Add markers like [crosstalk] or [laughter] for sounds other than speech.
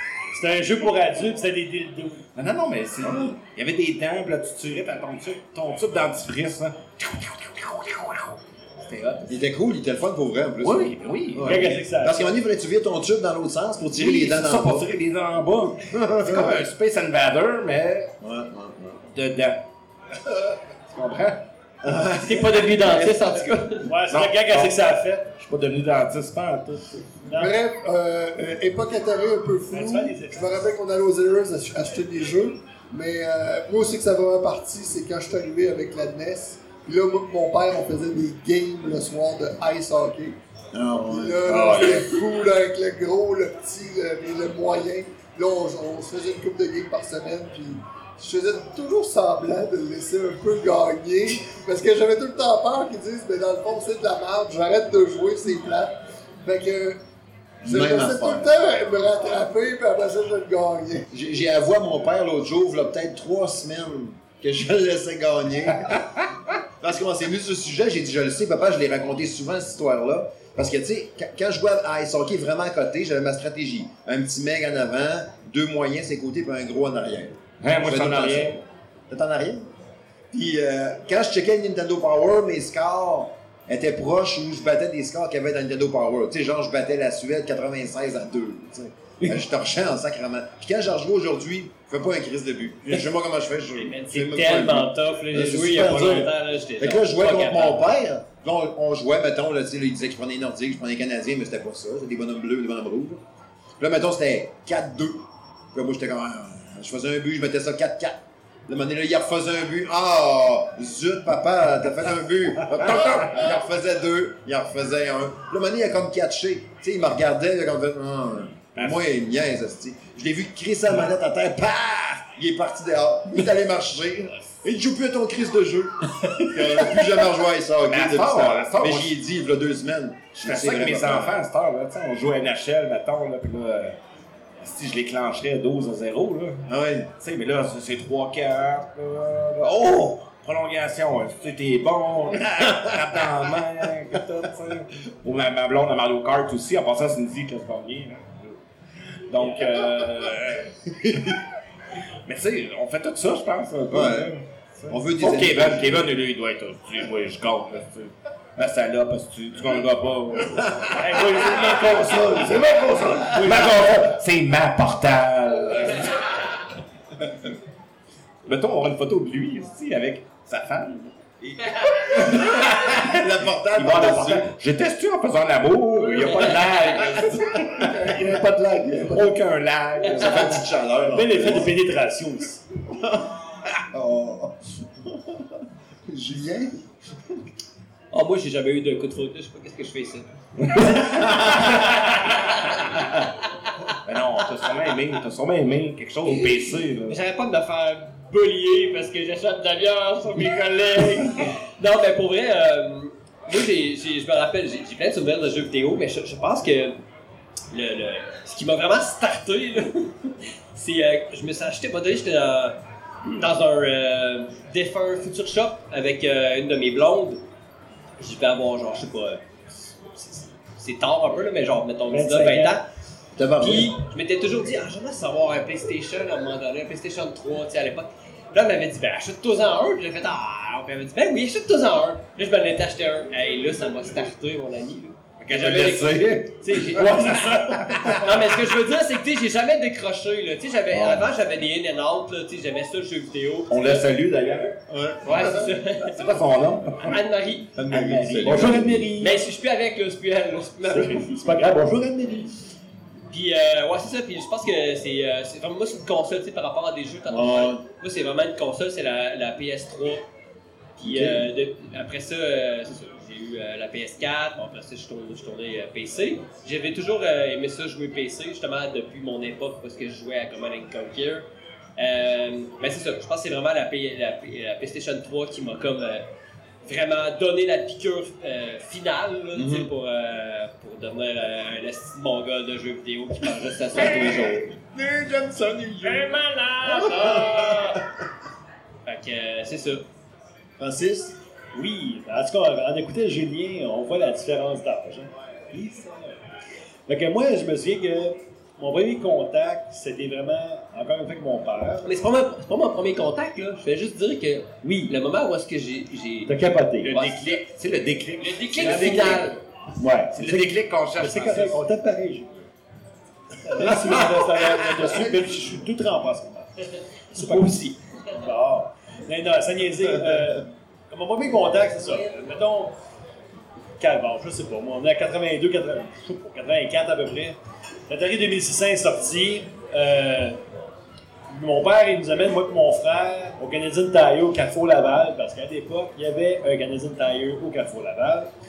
C'était un jeu pour adultes, c'était des dildos. Non, non, non, mais c'est. Il y avait des dents, puis là, tu tirais ta- ton tube, ton tube dentifrice, hein. C'était hot. Il était cool, il était le fun pour vrai, en plus. Oui, ben oui. Ouais. Regarde, qu'est-ce que ça Parce qu'à un moment donné, il fallait que tu vires ton tube dans l'autre sens pour tirer Oui, les dents c'est dans ça, le pour bas. tirer les dents en bas. C'est comme un Space Invader, mais Ouais, ouais, ouais. dedans. [laughs] tu comprends? T'es pas devenu dentiste, en [laughs] tout cas. Ouais, c'est Non, regarde, qu'est-ce que ça a fait. Je suis pas devenu dentiste, pas en tout. Non. Bref, euh, euh, époque Atari un peu floue. Ben, tu fais des efforts. Je me rappelle qu'on allait aux Zellers ach- acheter des jeux. Mais euh, moi aussi que ça m'a parti, c'est quand je suis arrivé avec la NES. Puis là, moi et mon père, on faisait des games le soir de ice hockey. Ah, Puis ouais. là, là, c'était fou, là, avec le gros, le petit, le, puis le moyen. Là, on, on se faisait une coupe de games par semaine, puis je faisais toujours semblant de le laisser un peu gagner, parce que j'avais tout le temps peur qu'ils disent « Mais dans le fond, c'est de la merde, j'arrête de jouer, c'est plat. » Fait que je Même me tout affaire. le temps me rattraper, puis après ça, je le gagnais. Ah, J'ai j'ai avoué à mon père l'autre jour, il y a peut-être trois semaines, que je le laissais gagner. [laughs] Parce qu'on s'est mis sur le sujet, j'ai dit, je le sais, papa, je l'ai raconté souvent, cette histoire-là. Parce que, tu sais, quand, quand je jouais à ice hockey vraiment à côté, j'avais ma stratégie. Un petit mec en avant, deux moyens à ses côtés, puis un gros en arrière. Je Hein, moi, je fais suis tout en le temps arrière. ça. T'es en arrière? Puis euh, quand je checkais le Nintendo Power, mes scores étaient proches où je battais des scores qu'il y avait dans le Nintendo Power. Tu sais, genre, je battais la Suède 96 à 2. tu sais. Euh, je torchais en sacrament. Puis quand j'en rejoue aujourd'hui, je fais pas un crise de but. Je sais pas comment je fais. Je, Mais je sais C'est même pas tellement Ah, tough, là. J'ai c'est joué il y a super pas dur. longtemps, là. J'étais fait que genre là, je jouais pas contre capable. mon père. Là, on, on jouait, mettons, là, tu sais, là, il disait que je prenais les Nordiques, je prenais les Canadiens, mais c'était pas ça. C'était des bonhommes bleus, des bonhommes rouges. Puis là, mettons, c'était 4-2. Puis là, moi, j'étais comme. ah, Je faisais un but, je mettais ça 4-4. Là, à un moment donné, là, il refaisait un but. Ah, zut, papa, t'as fait un but. Toc, toc, toc. Il en refaisait deux, il en refaisait un. Là, à un moment donné, il a comme catché. Tu sais, il me regardait, il a comme fait. Ah, moi, il me niaise, hostie. Je l'ai vu crisser sa manette à terre. Paf! Il est parti dehors. Il est allé marcher. Il joue plus à ton crise de jeu. Il a plus jamais rejoué ça. Mais à fort, à fort, Mais moi, j'y ai dit, il y a deux semaines. Je fais ça avec mes enfants à cette heure, là. Tu sais, on joue à NHL, mettons, là, puis là. euh, Si je les clencherais à 12 à 0, là. Ah ouais. Tu sais, mais là, c'est- c'est 3 4 Oh! Prolongation, hein. tu sais, t'es bon, [laughs] tape dans la main, que tout, tu sais. Ou ma, ma blonde à Mario Kart aussi, en passant, c'est une vie que je gagne bien, là. Donc, euh... Mais tu sais, on fait tout ça, je pense, un peu, Ouais. là. On veut des Pour amis. Kevin, Kevin, ben, lui, il doit être, tu sais, moi, je compte, là, tu sais. Ma salope, parce que tu, tu gagneras pas. Hey, moi, j'ai- c'est ma console! Ma console! C'est ma portale! [laughs] Mettons, on aura une photo de lui ici avec sa femme. La Il portable va avoir la par-dessus. portale. J'ai testé en faisant l'amour, il n'y a pas de lag, Il n'y avait pas de lag. il y avait pas de- aucun lag. Ça fait une petite chaleur. Mais là. l'effet de pénétration aussi. Oh. Julien? Ah, moi, j'ai jamais eu de coup de faute. Je sais pas qu'est-ce que je fais ici. Mais non, t'as sûrement aimé, t'as sûrement aimé quelque chose au PC. Là. Mais J'arrête pas de me faire bullier parce que j'achète de la bière sur mes collègues. [laughs] non, mais pour vrai, euh, moi, j'ai- j'ai- je me rappelle, j'ai j'ai plein de souvenirs de jeux vidéo, mais je, je pense que le, le- ce qui m'a vraiment starté, là, [laughs] c'est euh, je me suis acheté, pas donné, j'étais dans, dans un euh, défunt Future Shop avec euh, une de mes blondes. Je vais avoir, genre, je sais pas, euh, c'est- c'est tard un peu, là, mais genre, mettons 19, 20 ans. T'as pas Puis, je m'étais toujours dit, ah, j'aimerais savoir un PlayStation à un moment donné, un PlayStation 3, tu sais, à l'époque. Puis Là, elle m'avait dit, ben, achète-toi-en un. Puis j'ai fait, ah, puis elle m'a dit, ben oui, achète-toi-en un. Là, je m'en étais acheté un. Hey, là, ça m'a starté, mon ami. Là. Quand j'avais. Tu sais. sais, j'ai- [laughs] non, mais ce que je veux dire, c'est que, tu sais, j'ai jamais décroché, là. Tu sais, j'avais. Avant, j'avais des in and out, là. Tu sais, j'aimais ça, le jeu vidéo. On le salue d'ailleurs. Ouais, c'est ça. [laughs] C'est pas son nom. Anne-Marie. Bonjour Anne-Marie. [laughs] Mais si je suis plus avec, là, c'est plus elle, là. c'est plus ma blonde. C'est pas grave, bonjour Anne-Marie. Puis, euh, ouais, c'est ça. Puis, je pense que c'est euh, c'est vraiment. Moi, c'est une console, tu sais, par rapport à des jeux. tantôt, Ouais. Moi, c'est vraiment une console, c'est la, la PS3. Puis, Ok. euh, de- après ça, euh, c'est ça, j'ai eu euh, la PS4. Bon, après ça, je tournais, je tournais, euh, PC. J'avais toujours euh, aimé ça jouer PC, justement, depuis mon époque, parce que je jouais à Command and Conquer. Euh, mais c'est ça, je pense que c'est vraiment la, P- la P- la PlayStation 3 qui m'a comme euh, vraiment donné la piqûre euh, finale là, tu sais, Mhm. pour, euh, pour devenir euh, un esti de mongol de jeux vidéo qui parle juste à ça tous les jours. J'aime ça, New J'ai malade! ah! fait que euh, c'est ça. Francis? Oui, en tout cas, en écoutant Julien, on voit la différence d'âge. hein. Oui, ça. Fait que moi, je me souviens que mon premier contact, c'était vraiment, encore une fois, avec mon père. Mais c'est pas, mon- c'est pas mon premier contact, là. Je vais juste dire que oui, le moment où est-ce que j'ai. j'ai- T'as capoté. Le déclic. C'est le déclic. Le déclic Le déclic. final! Ouais. C'est le déclic qu'on Mais cherche. C'est Francis. correct, on tape pareil. Julien. Même si le restaurant est dessus, même si je suis tout trempé en ce moment. C'est pas aussi. [laughs] Bon. Non, non, ça niaisait. Euh, mon premier contact, c'est ça. Euh, Mettons, quel bon, je sais pas, moi, on est à 82, 80, je sais pas, 84 à peu près. L'Atari 2600 est sorti. Euh, mon père, il nous amène, moi et mon frère, au Canadian Tire au Carrefour Laval, parce qu'à l'époque, il y avait un Canadian Tire au Carrefour Laval.